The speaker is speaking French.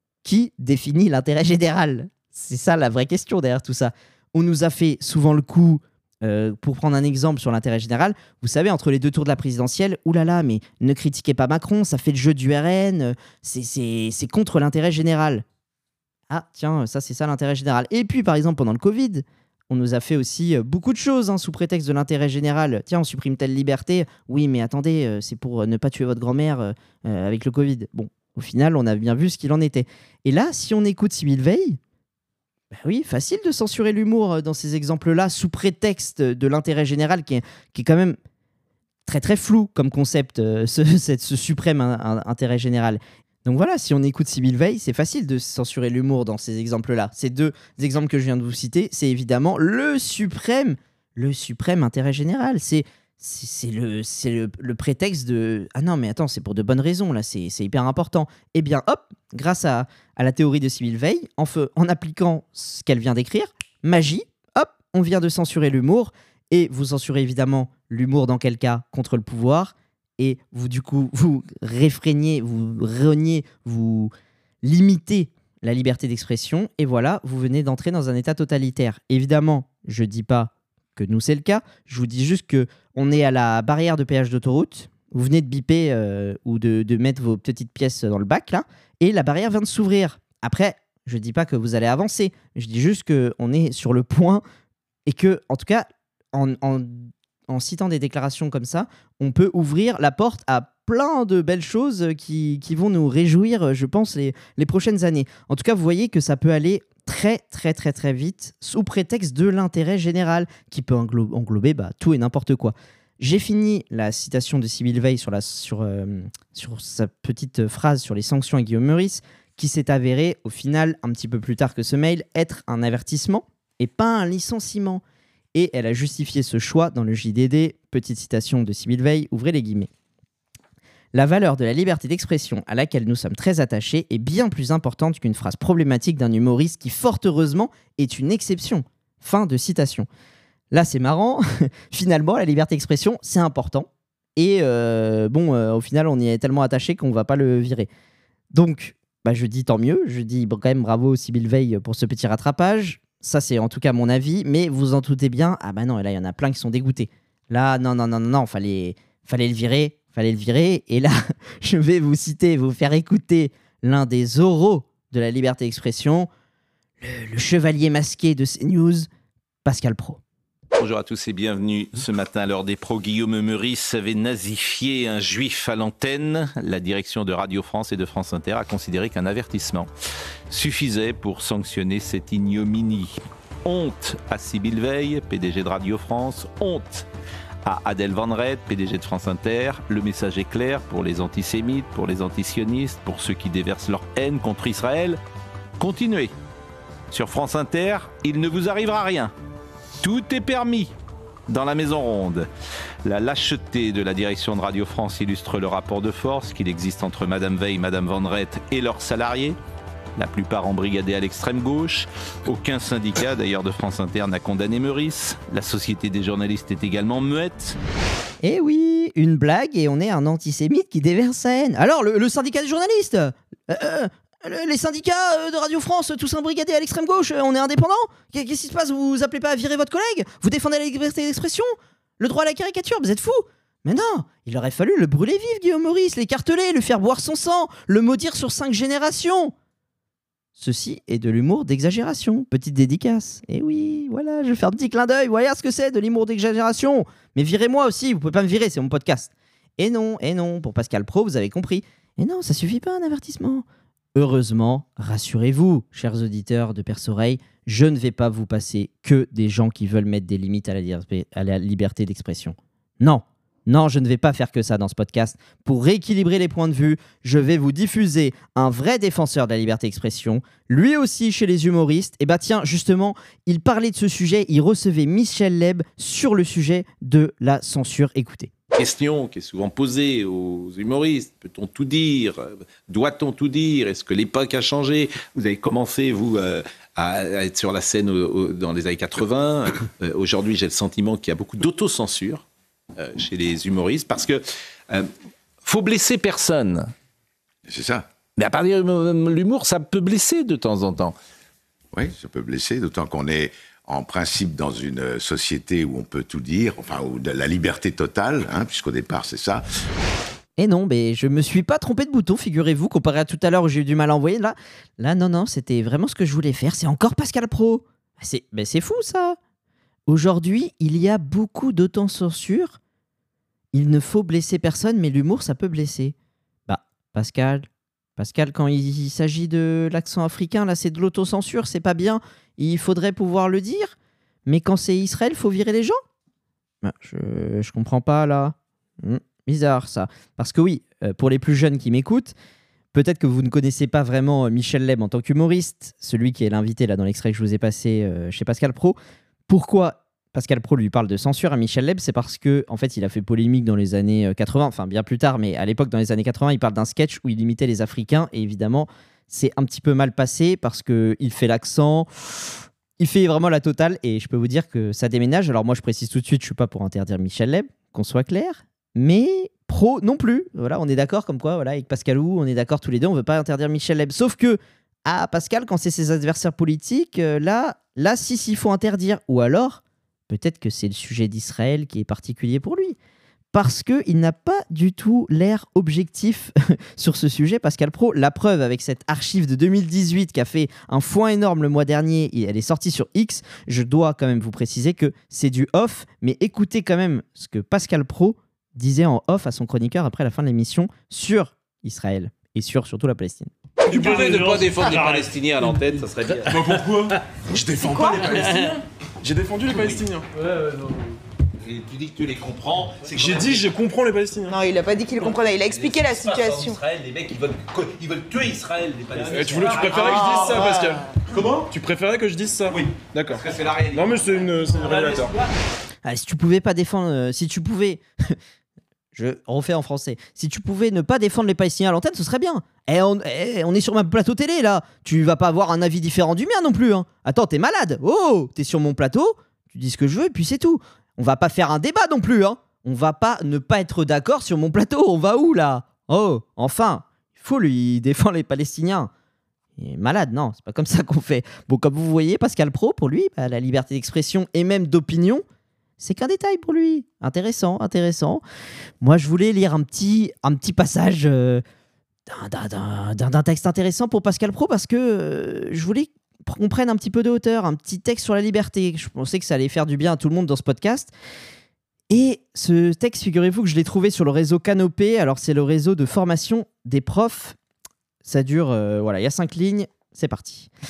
qui définit l'intérêt général? C'est ça la vraie question derrière tout ça. On nous a fait souvent le coup euh, pour prendre un exemple sur l'intérêt général, vous savez, entre les deux tours de la présidentielle, oulala, mais ne critiquez pas Macron, ça fait le jeu du RN, euh, c'est contre l'intérêt général. Ah, tiens, ça, c'est ça l'intérêt général. Et puis, par exemple, pendant le Covid, on nous a fait aussi euh, beaucoup de choses hein, sous prétexte de l'intérêt général. Tiens, on supprime telle liberté. Oui, mais attendez, c'est pour ne pas tuer votre grand-mère avec le Covid. Bon, au final, on a bien vu ce qu'il en était. Et là, si on écoute Sybille Veil, bah oui, facile de censurer l'humour euh, dans ces exemples-là, sous prétexte de l'intérêt général qui est, qui est quand même très très flou comme concept, euh, ce, suprême intérêt général. Donc voilà, si on écoute Sibyl Veil, c'est facile de censurer l'humour dans ces exemples-là. Ces deux exemples que je viens de vous citer, c'est évidemment le suprême, le suprême intérêt général. C'est c'est le, le, prétexte de ah non mais attends c'est pour de bonnes raisons là c'est hyper important et eh bien hop grâce à, à la théorie de Sibyl Veil en, en appliquant ce qu'elle vient d'écrire magie hop on vient de censurer l'humour et vous censurez évidemment l'humour dans quel cas? Contre le pouvoir et vous du coup vous réfréniez, vous reniez, vous limitez la liberté d'expression et voilà, vous venez d'entrer dans un état totalitaire. Évidemment, je dis pas que nous c'est le cas, je vous dis juste que on est à la barrière de péage d'autoroute, vous venez de biper euh, ou de, de, mettre vos petites pièces dans le bac là et la barrière vient de s'ouvrir. Après, je dis pas que vous allez avancer, je dis juste que on est sur le point et que en tout cas en, en en citant des déclarations comme ça, on peut ouvrir la porte à plein de belles choses qui, vont nous réjouir, je pense, les, les, prochaines années. En tout cas, vous voyez que ça peut aller très, très, très, très vite sous prétexte de l'intérêt général qui peut englober bah, tout et n'importe quoi. J'ai fini la citation de Sibyl Veil sur, euh, sur sa petite phrase sur les sanctions à Guillaume Meurice, qui s'est avéré, au final, un petit peu plus tard que ce mail, être un avertissement et pas un licenciement et elle a justifié ce choix dans le JDD, petite citation de Sibyl Veil, ouvrez les guillemets. La valeur de la liberté d'expression à laquelle nous sommes très attachés est bien plus importante qu'une phrase problématique d'un humoriste qui, fort heureusement, est une exception. Fin de citation. Là, c'est marrant. Finalement, la liberté d'expression, c'est important. Et euh, bon, euh, au final, on y est tellement attaché qu'on va pas le virer. Donc, bah, je dis tant mieux. Je dis quand même bravo Sibyl Veil pour ce petit rattrapage. Ça, c'est en tout cas mon avis. Mais vous en doutez bien, ah bah non, et là, il y en a plein qui sont dégoûtés. Là, non, non, non, non, non, fallait, fallait le virer, fallait le virer. Et là, je vais vous citer, vous faire écouter l'un des oraux de la liberté d'expression, le, chevalier masqué de CNews, Pascal Pro. Bonjour à tous et bienvenue. Ce matin, lors des pros, Guillaume Meurice avait nazifié un juif à l'antenne. La direction de Radio France et de France Inter a considéré qu'un avertissement suffisait pour sanctionner cette ignominie. Honte à Sybille Veil, PDG de Radio France. Honte à Adèle Van Red, PDG de France Inter. Le message est clair pour les antisémites, pour les antisionistes, pour ceux qui déversent leur haine contre Israël. Continuez. Sur France Inter, il ne vous arrivera rien. Tout est permis dans la Maison Ronde. La lâcheté de la direction de Radio France illustre le rapport de force qu'il existe entre Madame Veil, Madame Vendrette et leurs salariés. La plupart embrigadés à l'extrême gauche. Aucun syndicat, d'ailleurs de France Inter, n'a condamné Meurice. La Société des journalistes est également muette. Eh oui, une blague et on est un antisémite qui déverse sa haine. Alors, le, syndicat des journalistes euh, euh, les syndicats euh, de Radio France, tous imbrigadés à l'extrême gauche, on est indépendants? Qu'est-ce qui se passe? Vous appelez pas à virer votre collègue? Vous défendez la liberté d'expression? Le droit à la caricature Vous êtes fou Mais non Il aurait fallu le brûler vif, Guillaume Maurice, l'écarteler, le faire boire son sang, le maudire sur cinq générations Ceci est de l'humour d'exagération. Petite dédicace. Et eh oui, voilà, je vais faire un petit clin d'œil. Voyez ce que c'est de l'humour d'exagération. Mais virez-moi aussi, vous pouvez pas me virer, c'est mon podcast. Et non, et non, pour Pascal Pro, vous avez compris. Et non, ça suffit pas un avertissement. Heureusement, rassurez-vous, chers auditeurs de Perce-Oreille, je ne vais pas vous passer que des gens qui veulent mettre des limites à la liberté d'expression. Non, non, je ne vais pas faire que ça dans ce podcast. Pour rééquilibrer les points de vue, je vais vous diffuser un vrai défenseur de la liberté d'expression, lui aussi chez les humoristes. Et bah tiens, justement, il parlait de ce sujet, il recevait Michel Leb sur le sujet de la censure. Écoutez question qui est souvent posée aux humoristes. Peut-on tout dire? Doit-on tout dire? Est-ce que l'époque a changé? Vous avez commencé, vous, euh, à être sur la scène dans les années 80. Euh, aujourd'hui, j'ai le sentiment qu'il y a beaucoup d'autocensure chez les humoristes parce que faut blesser personne. C'est ça. Mais à partir de l'humour, ça peut blesser de temps en temps. Oui, ça peut blesser, d'autant qu'on est en principe dans une société où on peut tout dire, enfin, où de la liberté totale, hein, puisqu'au départ c'est ça. Et non, mais je me suis pas trompé de bouton, figurez-vous, comparé à tout à l'heure où j'ai eu du mal à envoyer. Là, là non, non, c'était vraiment ce que je voulais faire. C'est encore Pascal Pro. C'est, mais c'est fou ça. Aujourd'hui, il y a beaucoup d'autocensure. Il ne faut blesser personne, mais l'humour, ça peut blesser. Bah, Pascal, Pascal, quand il s'agit de l'accent africain, là, c'est de l'autocensure, c'est pas bien. Il faudrait pouvoir le dire. Mais quand c'est Israël, faut virer les gens bah, je, comprends pas, là. Hmm, bizarre, ça. Parce que oui, euh, pour les plus jeunes qui m'écoutent, Peut-être que vous ne connaissez pas vraiment euh, Michel Leb en tant qu'humoriste, celui qui est l'invité là dans l'extrait que je vous ai passé euh, chez Pascal Pro. Pourquoi? Pascal Pro lui parle de censure à Michel Leb C'est parce que en fait, il a fait polémique dans les années 80, enfin bien plus tard, mais à l'époque dans les années 80, il parle d'un sketch où il imitait les Africains et évidemment, c'est un petit peu mal passé parce que il fait l'accent. Il fait vraiment la totale et je peux vous dire que ça déménage. Alors moi je précise tout de suite, je suis pas pour interdire Michel Leb, qu'on soit clair, mais pro non plus. Voilà, on est d'accord comme quoi, voilà, avec Pascalou, on est d'accord tous les deux, on veut pas interdire Michel Leb. Sauf que, ah, Pascal, quand c'est ses adversaires politiques, euh, là, là, si, s'il faut interdire. Ou alors, peut-être que c'est le sujet d'Israël qui est particulier pour lui. Parce qu'il n'a pas du tout l'air objectif sur ce sujet, Pascal Pro. La preuve avec cette archive de 2018 qui a fait un foin énorme le mois dernier, et elle est sortie sur X, je dois quand même vous préciser que c'est du off, mais écoutez quand même ce que Pascal Pro disait en off à son chroniqueur après la fin de l'émission sur Israël et sur surtout la Palestine. Tu pourrais ne pas défendre les. Palestiniens à l'antenne, ça serait bien. Bah pourquoi Je défends pas les Palestiniens. J'ai défendu les Palestiniens. Et tu dis que tu les comprends. J'ai dit je comprends les Palestiniens. Non, il a pas dit qu'il comprenait, il a expliqué la situation. Israël, les mecs, ils veulent, ils veulent tuer Israël, les Palestiniens. Eh, tu, voulais, tu préférais que je dise ça, Ah, Pascal Comment Tu préférais que je dise ça Oui. D'accord. Parce que c'est la réalité. Non mais c'est une, c'est une révélateur. Ah, si tu pouvais pas défendre, euh, si tu pouvais, je refais en français, si tu pouvais ne pas défendre les Palestiniens à l'antenne, ce serait bien. Eh, on, eh, on est sur ma plateau télé là, tu vas pas avoir un avis différent du mien non plus. Hein. Attends, t'es malade. Oh, t'es sur mon plateau, tu dis ce que je veux et puis c'est tout. On va pas faire un débat non plus. Hein. On va pas ne pas être d'accord sur mon plateau. On va où là? Oh, enfin, il faut lui défendre les Palestiniens. Il est malade, non, c'est pas comme ça qu'on fait. Bon, comme vous voyez, Pascal Pro, pour lui, bah, la liberté d'expression et même d'opinion, c'est qu'un détail pour lui. Intéressant, intéressant. Moi, je voulais lire un petit, un petit passage euh, d'un- texte intéressant pour Pascal Pro parce que euh, je voulais qu'on prenne un petit peu de hauteur, un petit texte sur la liberté. Je pensais que ça allait faire du bien à tout le monde dans ce podcast. Et ce texte, figurez-vous que je l'ai trouvé sur le réseau Canopé. Alors, c'est le réseau de formation des profs. Ça dure, euh, voilà, il y a cinq lignes. C'est parti.